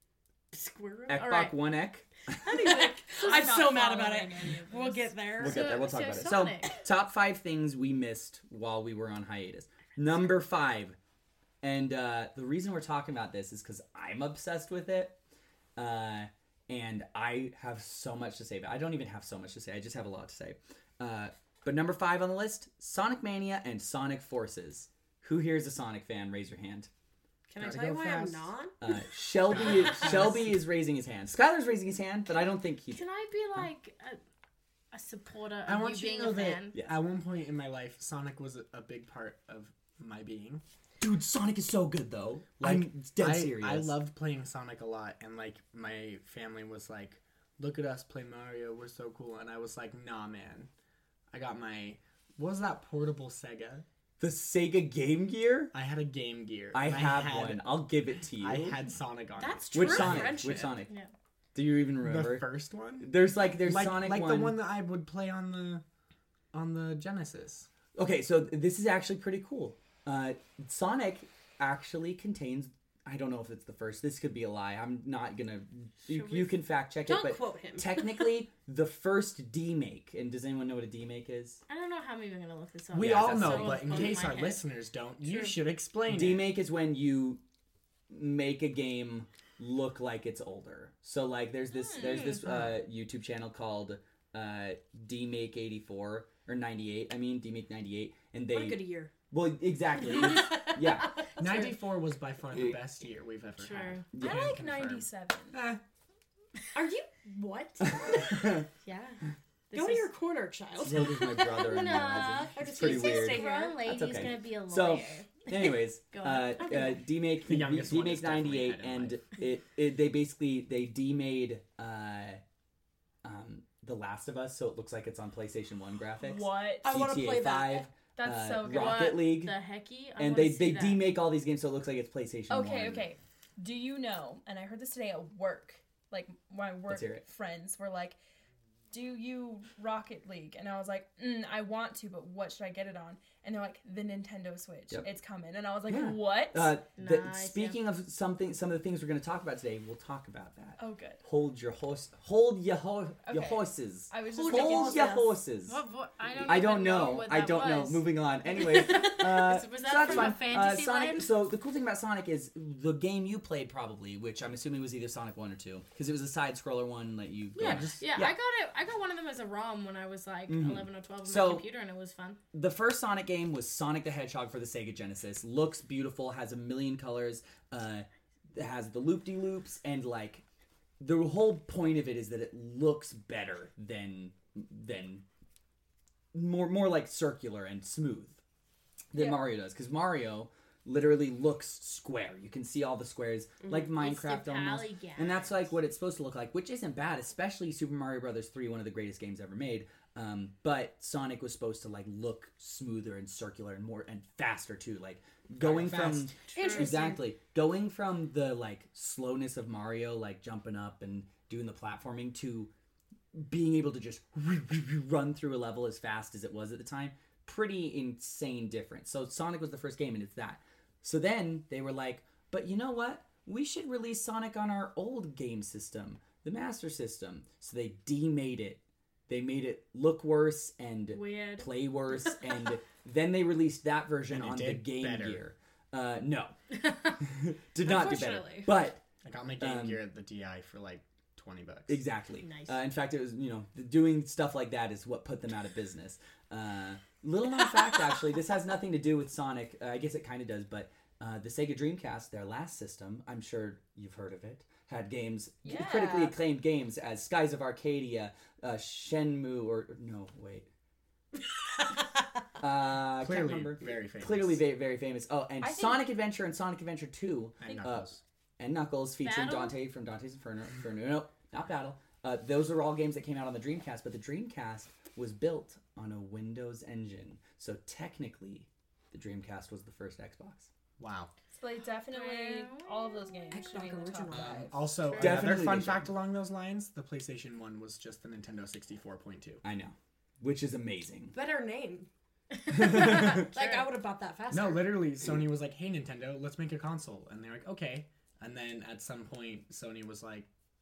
Squirrel? Ekbok Alright. One Ek. I'm not so mad about following it. any of We'll this. get there. We'll So- get there. We'll talk so about it. So, Sonic. top five things we missed while we were on hiatus. Number five, and uh, the reason we're talking about this is because I'm obsessed with it, uh, and I have so much to say. But I don't even have so much to say. I just have a lot to say. Uh, but number five on the list: Sonic Mania and Sonic Forces. Who here is a Sonic fan? Raise your hand. Can Gotta I tell you go why fast. I'm not? Uh, Shelby, is, Shelby is raising his hand. Skylar's raising his hand, but I don't think he's. Can I be like a, a supporter I of want you you to being know a that fan? Yes. at one point in my life, Sonic was a- a big part of my being. Dude, Sonic is so good though. Like, I'm- dead I, serious. I loved playing Sonic a lot, and like my family was like, "Look at us play Mario, we're so cool," and I was like, "Nah, man." I got my what was that portable Sega? the Sega Game Gear. I had a Game Gear. I and have had- one. I'll give it to you. I had Sonic on That's it. true. Which Sonic? friendship. Which Sonic? Yeah. Do you even the remember? first one. There's like there's like Sonic like one. the one that I would play on the on the Genesis. Okay, so th- this is actually pretty cool. Uh, Sonic actually contains. I don't know if it's the first. This could be a lie. I'm not gonna. You, Should we- you can fact check Don't it, but quote him. technically the first D make. And does anyone know what a D make is? I don't know how many we're gonna look this up. We Yeah, all that's know, so but in above case my our head. listeners don't, you Oh, True. should explain D it. make is when you make a game look like it's older. So like there's this Hmm, there's this uh, YouTube channel called uh, D make 84 or 98. I mean D make 98 and What a good they year. well exactly it's- yeah. 94 was by far the best year we've ever True. had. Yeah. I Confirmed. Eh, Are you what? Yeah. This Go to is- your corner, child. So does my brother in law. Nah, It's pretty okay, so you weird. say This grown lady's okay. gonna be a lawyer. So, anyways, Go uh, on. uh, D-Make, The youngest one D-Make is definitely 98, ahead in and life. it, it they basically, they D-made uh, um, The Last of Us, so it looks like it's on PlayStation 1 graphics. What? I wanna GTA play that. 5, That's uh, so good. Rocket What League, The hecky. I and wanna they see they that. demake all these games so it looks like it's PlayStation. Okay, 1. okay. Do you know? And I heard this today at work. Like my work hear it. friends were like, "Do you Rocket League?" And I was like, mm, "I want to, but what should I get it on?" And they're like, "The Nintendo Switch. Yep. It's coming." And I was like, Yeah. "What?" Uh, the, Nice, yeah. speaking of something, some of the things we're going to talk about today, we'll talk about that. oh, good. Hold your horse. Hold your, ho- your Okay. horses. I was just Hold thinking, Hold horses. your horses. What, vo- I don't. I don't even know. what I that don't know. was. Moving on. Anyway, uh, Was that so that's from fine. a fantasy uh, Sonic. land? So the cool thing about Sonic is the game you played probably, which I'm assuming was either Sonic One or Two, because it was a side scroller one that you. Yeah, just Yeah, Yeah. I got it. I got one of them as a ROM when I was like Mhm. eleven or twelve on So- my computer, and it was fun. the first Sonic game was Sonic the Hedgehog for the Sega Genesis. Looks beautiful, has a million colors, uh, it has the loop de loops, and like the whole point of it is that it looks better than than more more like circular and smooth than Yeah. Mario does because Mario literally looks square. You can see all the squares like Minecraft almost. And that's like what it's supposed to look like, which isn't bad, especially Super Mario Brothers 3, one of the greatest games ever made. Um, but Sonic was supposed to like look smoother and circular and more and faster too. Like going from Fast. Interesting. exactly going from the like slowness of Mario, like jumping up and doing the platforming to being able to just run through a level as fast as it was at the time. Pretty insane difference. So Sonic was the first game, and it's that. So then they were like, but you know what? We should release Sonic on our old game system, the Master System. So they demade it. They made it look worse and weird. play worse, and then they released that version And it on the did Game better. Gear. Uh, no, did not do better. Unfortunately. But I got my Game Um, Gear at the DI for like twenty bucks. Exactly. Nice. Uh, in fact, it was you know the- doing stuff like that is what put them out of business. Uh, little known fact, actually, this has nothing to do with Sonic. Uh, I guess it kind of does, but uh, the Sega Dreamcast, their last system, I'm sure you've heard of it, had games Yeah. critically acclaimed games as Skies of Arcadia, uh, Shenmue, or no wait, uh, I can't Clearly, remember. very famous. Clearly, very, very famous. Oh, and I think- Sonic Adventure and Sonic Adventure Two and uh, Knuckles. and Knuckles featuring Battle? Dante from Dante's Inferno. Inferno. No, not Battle. Uh, those are all games that came out on the Dreamcast, but the Dreamcast was built on a Windows engine. So technically, the Dreamcast was the first Xbox. wow. So like, definitely all of those games should be in the top Xbox five. original. Also, another Definitely fun they should. fact along those lines: the PlayStation One was just the Nintendo sixty four point two. I know, which is amazing. Better name. Like Sure. I would have bought that faster. No, literally, Sony was like, "Hey, Nintendo, let's make a console," and they're like, "Okay." And then at some point, Sony was like,